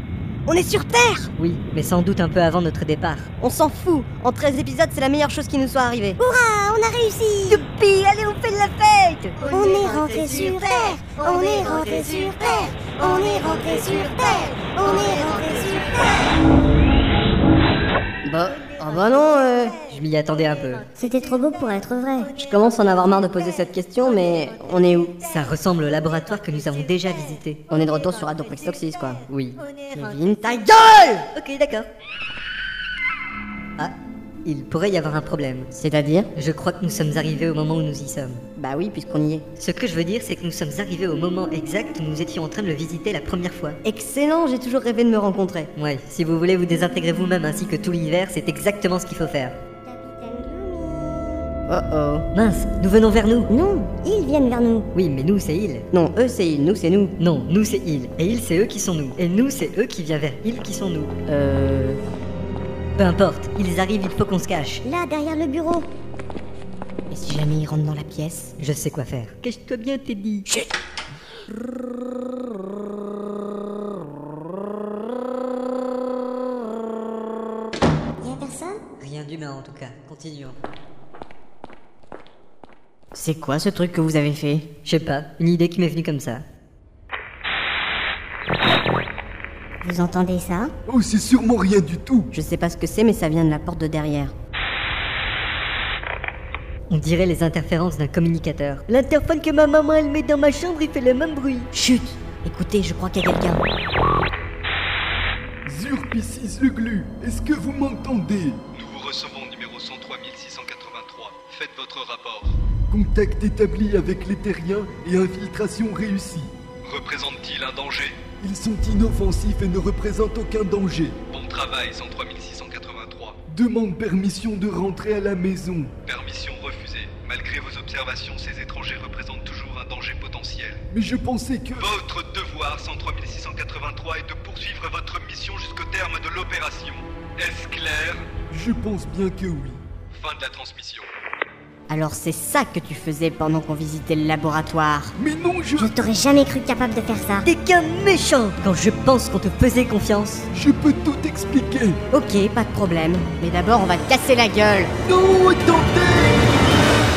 On est sur Terre Oui, mais sans doute un peu avant notre départ. On s'en fout En 13 épisodes, c'est la meilleure chose qui nous soit arrivée. Ah, on a réussi Youpi, allez, on fait de la fête On est rentré sur Terre On est rentré sur Terre On est rentré sur Terre On est rentré sur Terre Bah, ah bah non, euh, Je m'y attendais un peu. C'était trop beau pour être vrai. je commence à en avoir marre de poser cette question, mais on est où Ça ressemble au laboratoire que nous avons déjà visité. On est de retour sur Adoprex Toxis, quoi. Oui. Kevin, ta gueule Ok, d'accord. Ah, il pourrait y avoir un problème. C'est-à-dire Je crois que nous sommes arrivés au moment où nous y sommes. Bah oui, puisqu'on y est. Ce que je veux dire, c'est que nous sommes arrivés au moment exact où nous étions en train de le visiter la première fois. Excellent, j'ai toujours rêvé de me rencontrer. Ouais, si vous voulez vous désintégrer vous-même ainsi que tout l'univers, c'est exactement ce qu'il faut faire. Oh oh. Mince, nous venons vers nous Non, ils viennent vers nous. Oui, mais nous, c'est il. Non, eux c'est ils, nous c'est nous. Non, nous c'est ils, et ils c'est eux qui sont nous, et nous c'est eux qui viennent vers ils qui sont nous. Euh... Peu importe, ils arrivent, il faut qu'on se cache. Là, derrière le bureau. Et si jamais ils rentrent dans la pièce Je sais quoi faire. Cache-toi bien, Teddy. Il y a rien d'humain en tout cas. Continuons. C'est quoi ce truc que vous avez fait Je sais pas, une idée qui m'est venue comme ça. Vous entendez ça Oh, c'est sûrement rien du tout. Je sais pas ce que c'est, mais ça vient de la porte de derrière. On dirait les interférences d'un communicateur. L'interphone que ma maman elle met dans ma chambre, il fait le même bruit. Chut Écoutez, je crois qu'il y a quelqu'un. Zurpissi Zuglu, est-ce que vous m'entendez Nous vous recevons numéro 103 683. Faites votre rapport. Contact établi avec les terriens et infiltration réussie. Représente-t-il un danger Ils sont inoffensifs et ne représentent aucun danger. Bon travail 103 683. Demande permission de rentrer à la maison. Permission refusée. Malgré vos observations, ces étrangers représentent toujours un danger potentiel. Mais je pensais que... Votre devoir 103 683 est de poursuivre votre mission jusqu'au terme de l'opération. Est-ce clair Je pense bien que oui. Fin de la transmission. Alors c'est ça que tu faisais pendant qu'on visitait le laboratoire Mais non, je... Je t'aurais jamais cru capable de faire ça. T'es qu'un méchant Quand je pense qu'on te faisait confiance. Je peux tout expliquer. Ok, pas de problème. Mais d'abord, on va te casser la gueule. Non, attendez